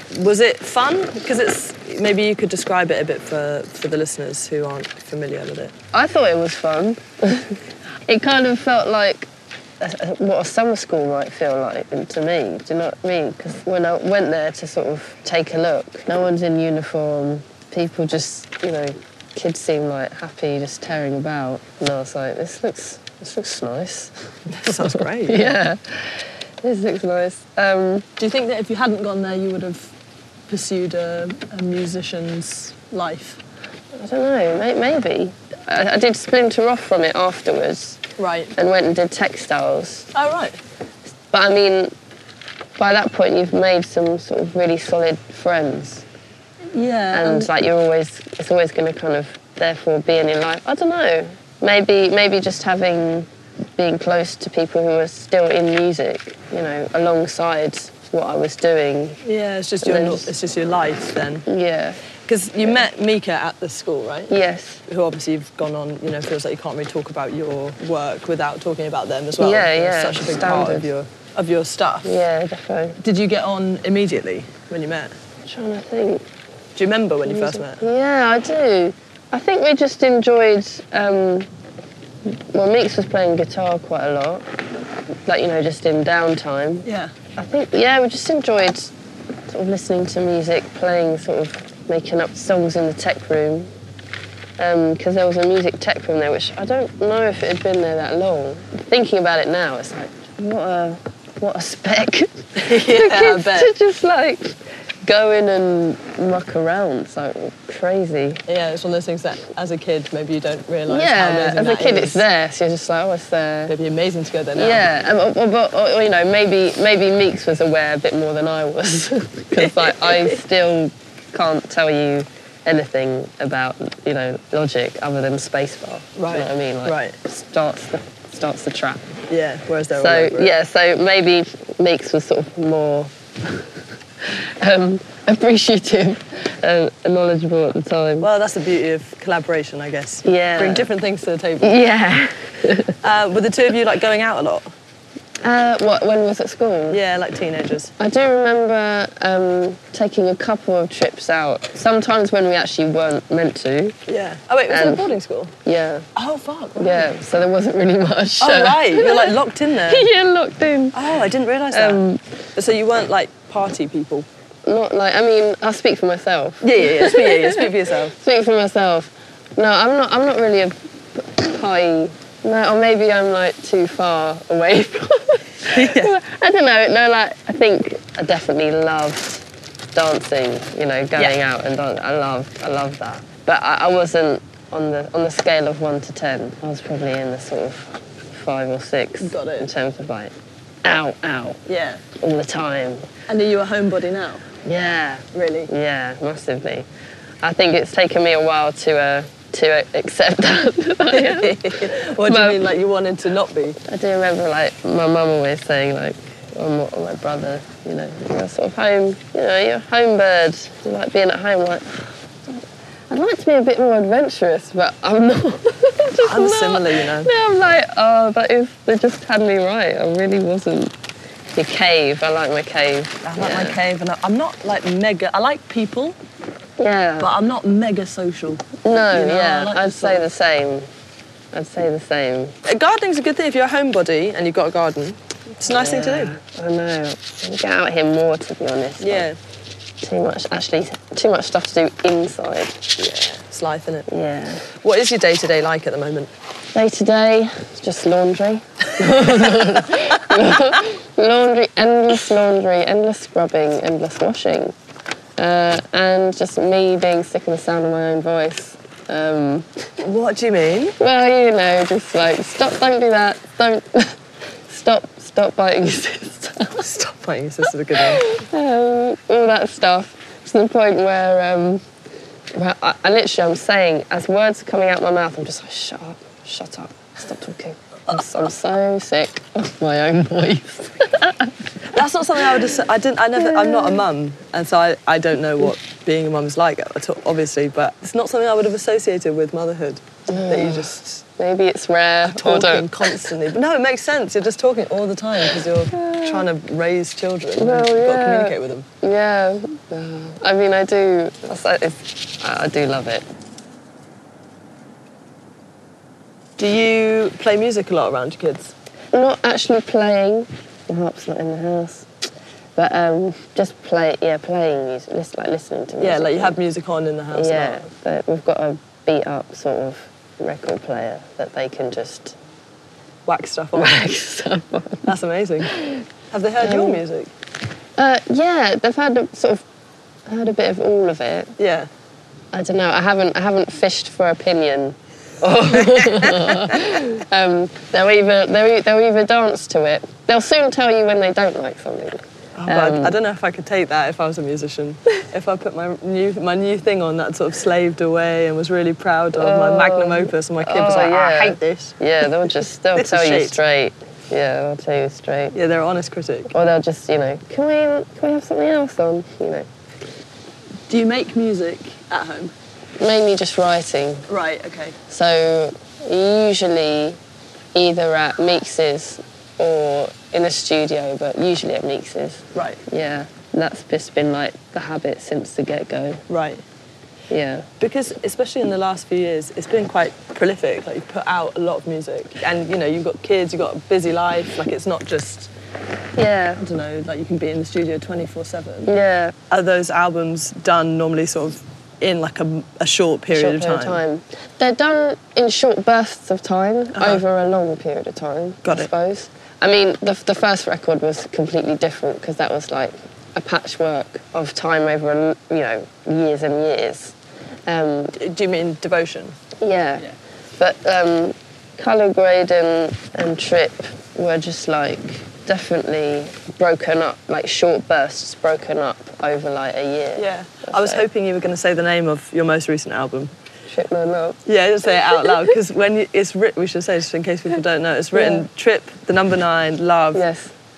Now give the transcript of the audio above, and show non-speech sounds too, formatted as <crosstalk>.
Was it fun? Because it's maybe you could describe it a bit for, for the listeners who aren't familiar with <laughs> it. I thought it was fun. <laughs> it kind of felt like a- a- what a summer school might feel like to me. Do you know what I mean? Because when I went there to sort of take a look, no one's in uniform. People just, you know, kids seem like happy, just tearing about, and I was like, this looks, this looks nice. <laughs> Sounds great. yeah, this looks nice. Um, Do you think that if you hadn't gone there, you would have pursued a, a musician's life? I don't know, may- maybe. I, I did splinter off from it afterwards Right. and went and did textiles. Oh, right. But I mean, by that point, you've made some sort of really solid friends, Yeah. and like you're always, it's always going to kind of therefore be in your life. I don't know. Maybe, maybe just having being close to people who are still in music, you know, alongside what I was doing. yeah, it's just your Then- it's just your life then. Yeah. Because you met Mika at the school, right? Yes. who obviously you've gone on, you know, feels like you can't really talk about your work without talking about them as well. Yeah, They're yeah, Such a big part of standard. your of your stuff. Yeah, definitely. Did you get on immediately when you met? I'm trying to think. Do you remember when you first met? Yeah, I do. I think we just enjoyed. Um, well, Meeks was playing guitar quite a lot, like you know, just in downtime. Yeah. I think yeah, we just enjoyed sort of listening to music, playing, sort of making up songs in the tech room. Because there was a music tech room there, which I don't know if it had been there that long. Thinking about it now, it's like what a what <laughs> a spec <laughs> Yeah, I kids bet. to just like go in and muck around. It's like crazy. Yeah, it's one of those things that as a kid maybe you don't realise how yeah, amazing as a that kid, is. it's there, so you're just like, oh, it's there. It'd be amazing to go there now. Yeah, um, or, or- or- or, you know, maybe maybe Meeks was aware a bit more than I was, <laughs> because like I still can't tell you anything about you know logic other than spacebar. Do you Right, know what I mean? Like, right. Starts the starts the trap. Yeah, whereas they're all So over it. yeah, so maybe Meeks was sort of more <laughs> um, appreciative and knowledgeable at the time. Well, that's the beauty of collaboration, I guess. Yeah. Bring different things to the table. yeah. Uh, were the two of you like going out a lot? Uh, what when was at school? Yeah, like teenagers. I do remember um, taking a couple of trips out. Sometimes when we actually weren't meant to. Yeah. Oh wait, was it a Um, boarding school? Yeah. Oh fuck. Right. Yeah. So there wasn't really <laughs> much. Oh <laughs> uh, right, you're like locked in <laughs> there. <laughs> yeah, locked in. Oh, I didn't realise that. so you weren't like party people. Not like I mean, I'll speak for myself. Yeah, yeah, yeah. Speak, yeah, yeah, speak for yourself. Speak for myself. No, I'm not. I'm not really a pie. No, or maybe I'm like too far away. <laughs> From I don't know. No, like I think I definitely loved dancing. You know, going Yeah. out and dan I loved. I loved that. But I, I wasn't on the on the scale of one to ten. I was probably in the sort of five or six Got it. in terms of like, ow, ow, <laughs> Yeah. all the time. And are you a homebody now? Yeah. Really? Yeah, massively. I think it's taken me a while to uh, to uh, accept <laughs> that. <laughs> What do you Well- mean, like you wanted to not be? I do remember like my mum always saying like, or my, or my brother, you know, you're a sort of home, you know, you're a home bird. You like being at home, like, I'd like to be a bit more adventurous, but I'm not. <laughs> Just I'm not. similar, you know. Now I'm like, oh, that is, they just had me right. I really wasn't. Your cave, I like my cave. I like yeah. my cave, and I- I'm not like mega. I like people, Yeah. but I'm not mega social. no, you know, I yeah, like I'd the say sun. the same. I'd say the same. Uh, Gardening's a good thing if you're a homebody and you've got a garden. It's a nice thing to do. I know. I get out here more, to be honest. Yeah, Too much, actually, too much stuff to do inside. it's life, isn't it? Yeah. What is your day to day like at the moment? Day to day, just laundry. <laughs> laundry, endless laundry, endless scrubbing, endless washing. Uh, and just me being sick of the sound of my own voice. Um, What do you mean? well, you know, just like, stop, don't do that, don't, <laughs> stop, stop biting your <laughs> sister. <laughs> Stop fighting your sister's a good one. um, all that stuff to the point where, um, where I, I literally I'm saying as words are coming out my mouth, I'm just like shut up, shut up, stop talking. I'm, s- I'm so sick of my own <laughs> voice. That's not something I would. Just, I didn't. I never. I'm not a mum, and so I, I don't know what being a mum's like at all, obviously. But it's not something I would have associated with motherhood. That you just Maybe it's rare. or talking don't. constantly. But no, it makes sense. You're just talking all the time because you're trying to raise children. and Well, You've got to yeah. communicate with them. Yeah, uh, I mean I do. I s- it's- I I do love it. Do you play music a lot around your kids? not actually playing. The harp's not in the house, but um, just play. Yeah, playing music, lis- like listening to music. Yeah, like you have music on in the house. a Yeah, lot. but we've got a beat up sort of record player that they can <laughs> just Whack stuff <laughs> on. whack stuff on. That's amazing. Have they heard your Um, music? Uh, yeah, they've had a, sort of heard a bit of all of it. Yeah. I don't know. I haven't. I haven't fished <laughs> for opinion. um, they'll either they'll, e- they'll either dance to it. They'll soon tell you when they don't like something. Oh, but Um, I, I don't know if I could take that if I was a musician. if I put my new my new thing on that sort of slaved away and was really proud of my magnum opus, and my kid was Oh, like, "Ah, yeah. I hate this. Yeah, they'll <laughs> just they'll This is tell you shit. straight. Yeah, they'll tell you straight. Yeah, they're an honest critic. Or they'll just you know, can we can we have something else on? You know, Do you make music at home? mainly just writing. Right. Okay. So usually either at Meeks's or in the studio, but usually at Meeks's. Right. Yeah, that's just been like the habit since the get go. Right. Yeah. Because especially in the last few years, it's been quite prolific. Like you put out a lot of music, and you know you've got kids, you've got a busy life. Like it's not just Yeah. I don't know. Like you can be in the studio twenty four seven. Yeah. are those albums done normally sort of in like a, a short period, Short of, period time? of time. They're done in short bursts of time over a long period of time. Uh-huh. Got I it. suppose. I mean, the, the first record was completely different because that was like a patchwork of time over, a l- you know, years and years. Um, Do you mean devotion? Yeah. But um, Colour Grade and, and Trip were just like definitely broken up, like short bursts broken up over like a year. I was So, hoping you were going to say the name of your most recent album. Trip Man Up. Yeah, just say it out loud because when you, it's written, we should say just in case people don't know, it's written Yeah. trip, the number nine, love, Yes.